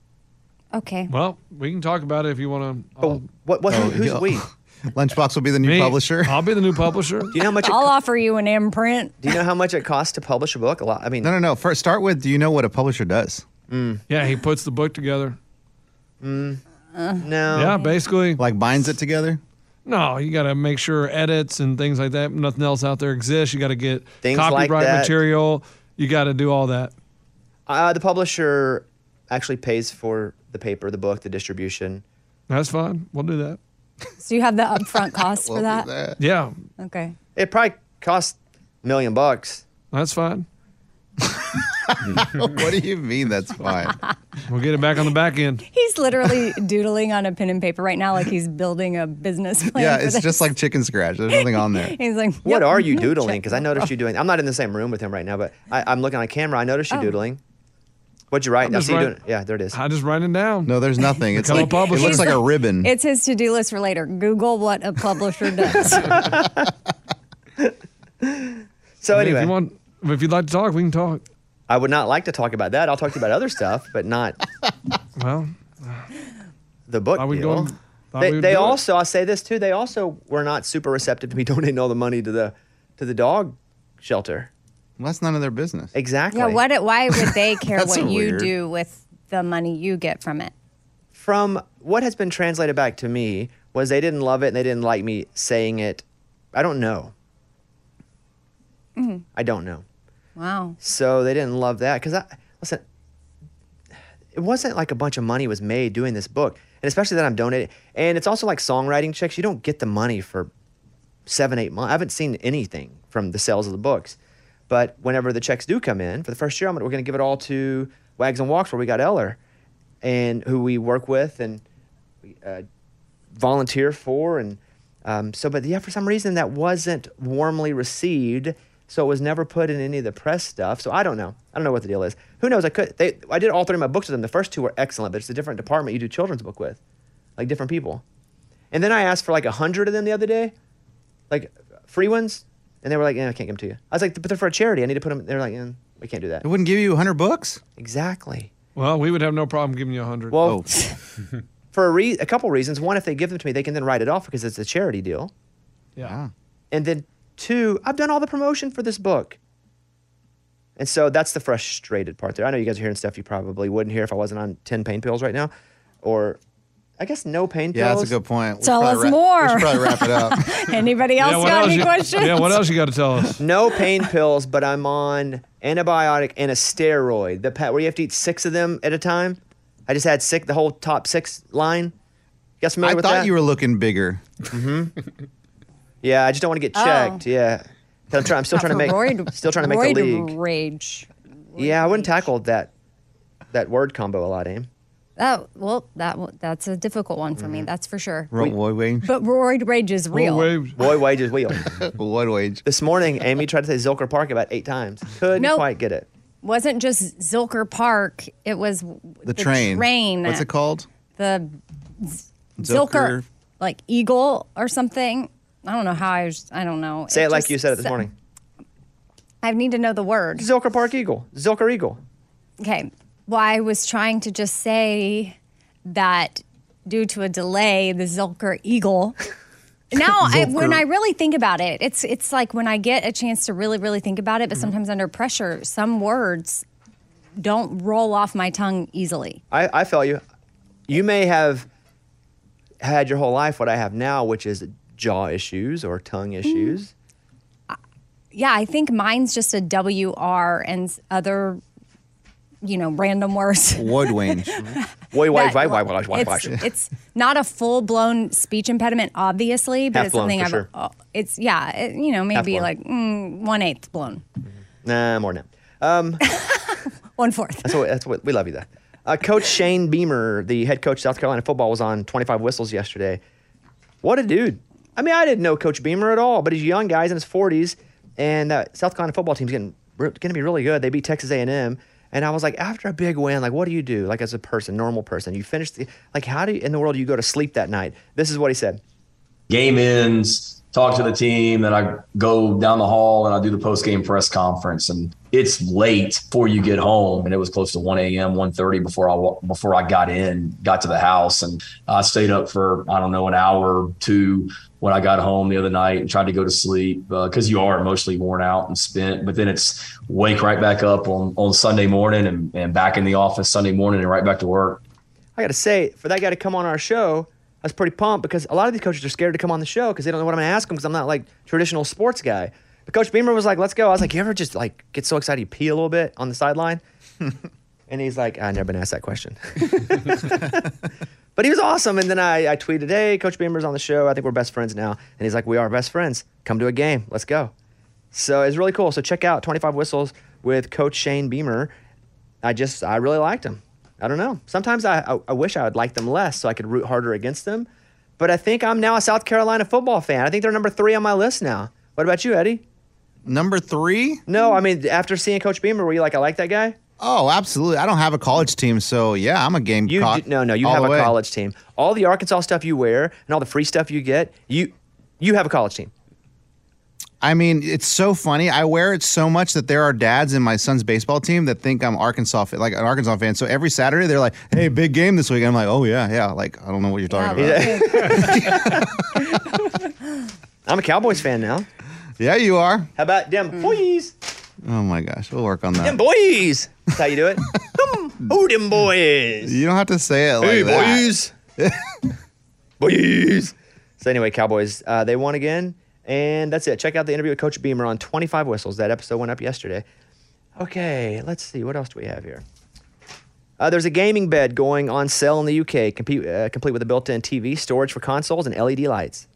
Okay. well, we can talk about it if you want to. But what, what, Oh, who's yeah. we? Lunchbox will be the new Me? publisher. I'll be the new publisher. Do you know how much? It, I'll offer you an imprint. do you know how much it costs to publish a book? A lot. I mean, No, no, no. First, start with do you know what a publisher does? Yeah, he puts the book together. no. Yeah, basically. Like binds it together? No, you got to make sure edits and things like that. Nothing else out there exists. You got to get Things like copyright that. material. You got to do all that. Uh, the publisher actually pays for the paper, the book, the distribution. That's fine. We'll do that. So you have the upfront cost for that? Yeah, Okay. It probably costs a million bucks. that's fine. what do you mean that's fine? We'll get it back on the back end. He's literally doodling on a pen and paper right now, like he's building a business plan. yeah, for it's this. just like chicken scratch. There's nothing on there. He's like, What "Yep, are you mhm, doodling? check." Because I noticed you doing. I'm not in the same room with him right now, but I, I'm looking on camera. I noticed you Oh. doodling. What'd you write? I just see you write- doing. Yeah, there it is. I just write it down. No, there's nothing. It's Become a like, it publisher. looks like a ribbon. It's his to do list for later. Google what a publisher does. So Hey, If anyway, you want, if you'd like to talk, we can talk. I would not like to talk about that. I'll talk to you about other stuff, but not Well, the book I would deal. go. and- thought we they would they do it. also, I'll say this too. They also were not super receptive to me donating all the money to the to the dog shelter. Well, that's none of their business. Exactly. yeah, what? Why would they care That's what you weird. do with the money you get from it? from what has been translated back to me was they didn't love it and they didn't like me saying it. I don't know. Mm-hmm. I don't know. Wow. So they didn't love that because I listen. It wasn't like a bunch of money was made doing this book, and especially that I'm donating. And it's also like songwriting checks. You don't get the money for seven, eight months. I haven't seen anything from the sales of the books. But whenever the checks do come in for the first year, I'm, we're going to give it all to Wags and Walks, where we got Eller, and who we work with and we, uh, volunteer for, and um, so. But yeah, for some reason that wasn't warmly received, so it was never put in any of the press stuff. So I don't know. I don't know what the deal is. Who knows? I could. They. I did all three of my books with them. The first two were excellent, but it's a different department you do children's book with, like different people. And then I asked for like a hundred of them the other day, like free ones, and they were like, "Yeah, I can't give them to you." I was like, "But they're for a charity. I need to put them." They're like, "Eh, "We can't do that." It wouldn't give you 100 bucks? Exactly. Well, we would have no problem giving you a hundred. Oh. Oh, Well, for a, re- a couple reasons. One, if they give them to me, they can then write it off because it's a charity deal. yeah. And then two, I've done all the promotion for this book. And so that's the frustrated part there. I know you guys are hearing stuff you probably wouldn't hear if I wasn't on 10 pain pills right now. Or I guess no pain Yeah, pills. that's a good point. We should Tell probably us wrap- more. We should probably wrap it up. Anybody else yeah, what got any you, questions? Yeah, what else you got to tell us? No pain pills, but I'm on antibiotic and a steroid. The pat where you have to eat six of them at a time. I just had six, the whole top six line. You guys familiar I with thought that? you were looking bigger. yeah, I just don't want to get checked. Oh. Yeah, I'm trying. I'm still trying to make. Roid- still trying to make the roid league. Rage. Yeah, I wouldn't tackle that that word combo a lot, Aim. Oh well, that w- that's a difficult one for me. That's for sure. Roid wage. But roid rage is real. Four waves. Boy, wages wheel. What wage? this morning, Amy tried to say Zilker Park about eight times. Couldn't Nope. quite get it. Wasn't just Zilker Park. It was the, The train. Train. What's it called? The z- Zilker, Zilker. like eagle or something. I don't know how I. Was, I don't know. Say it, like just you said it this sa- morning. I need to know the word. Zilker Park Eagle. Zilker Eagle. Okay. Well, I was trying to just say that due to a delay, the Zilker Eagle. Now, I, when I really think about it, it's it's like when I get a chance to really, really think about it. Mm-hmm. But sometimes under pressure, some words don't roll off my tongue easily. I, I felt you. You may have had your whole life what I have now, which is jaw issues or Hmm. tongue issues. Yeah, I think mine's just a W R and s- other, you know, random words. Wood wage. Why, why, that- why, why, why, why, why? it's, it's not a full blown speech impediment, obviously, but it's Half-blown, something for I've. sure. uh, It's yeah, it, you know, maybe Half-blown. like mm, one eighth blown, Nah, more now. one fourth. That's what, that's what we love you though. Uh, coach Shane Beamer, the head coach of South Carolina football, was on 25 whistles yesterday. What a dude! I mean, I didn't know Coach Beamer at all, but he's a young guy, he's in his 40s, and that South Carolina football team's getting going to be really good. They beat Texas A&M, and I was like, after a big win, like, what do you do? Like as a person, normal person, you finish the like, how do you, in the world do you go to sleep that night? This is what he said. game ends talk to the team, then I go down the hall and I do the post game press conference. And it's late before you get home, and it was close to 1 a.m., 1.30 before I wa- before I got in, got to the house, and I stayed up for I don't know an hour or two when I got home the other night and tried to go to sleep because you are emotionally worn out and spent. But then it's wake right back up on on Sunday morning and, and back in the office Sunday morning and right back to work. I got to say, for that guy to come on our show, I was pretty pumped because a lot of these coaches are scared to come on the show because they don't know what I'm going to ask them because I'm not like traditional sports guy. But Coach Beamer was like, "Let's go." I was like, "You ever just like get so excited you pee a little bit on the sideline?" and he's like, "I never been asked that question." but he was awesome. And then I, I tweeted, "Hey, Coach Beamer's on the show. I think we're best friends now." And he's like, "We are best friends. Come to a game. Let's go." So it's really cool. So check out 25 Whistles with Coach Shane Beamer. I just, I really liked him. I don't know. Sometimes I, I, I wish I would like them less so I could root harder against them. But I think I'm now a South Carolina football fan. I think they're number three on my list now. What about you, Eddie? Number three? No, I mean, after seeing Coach Beamer, were you like, I like that guy? Oh, absolutely. I don't have a college team, so yeah, I'm a game. You do, no, no, you have a college team. All the Arkansas stuff you wear and all the free stuff you get, you you have a college team. I mean, it's so funny. I wear it so much that there are dads in my son's baseball team that think I'm Arkansas, fa- like an Arkansas fan. So every Saturday they're like, "Hey, big game this week." I'm like, "Oh yeah, yeah." Like I don't know what you're talking about. Yeah. I'm a Cowboys fan now. Yeah, you are. How about them boys? Oh my gosh, we'll work on Them that. boys. That's how you do it. Hmm. Oh, them boys. You don't have to say it like that. boys. So anyway, Cowboys, uh, they won again, and that's it. Check out the interview with Coach Beamer on 25 Whistles. That episode went up yesterday. Okay, let's see. What else do we have here? Uh, there's a gaming bed going on sale in the UK, compete, uh, complete with a built-in TV, storage for consoles, and LED lights.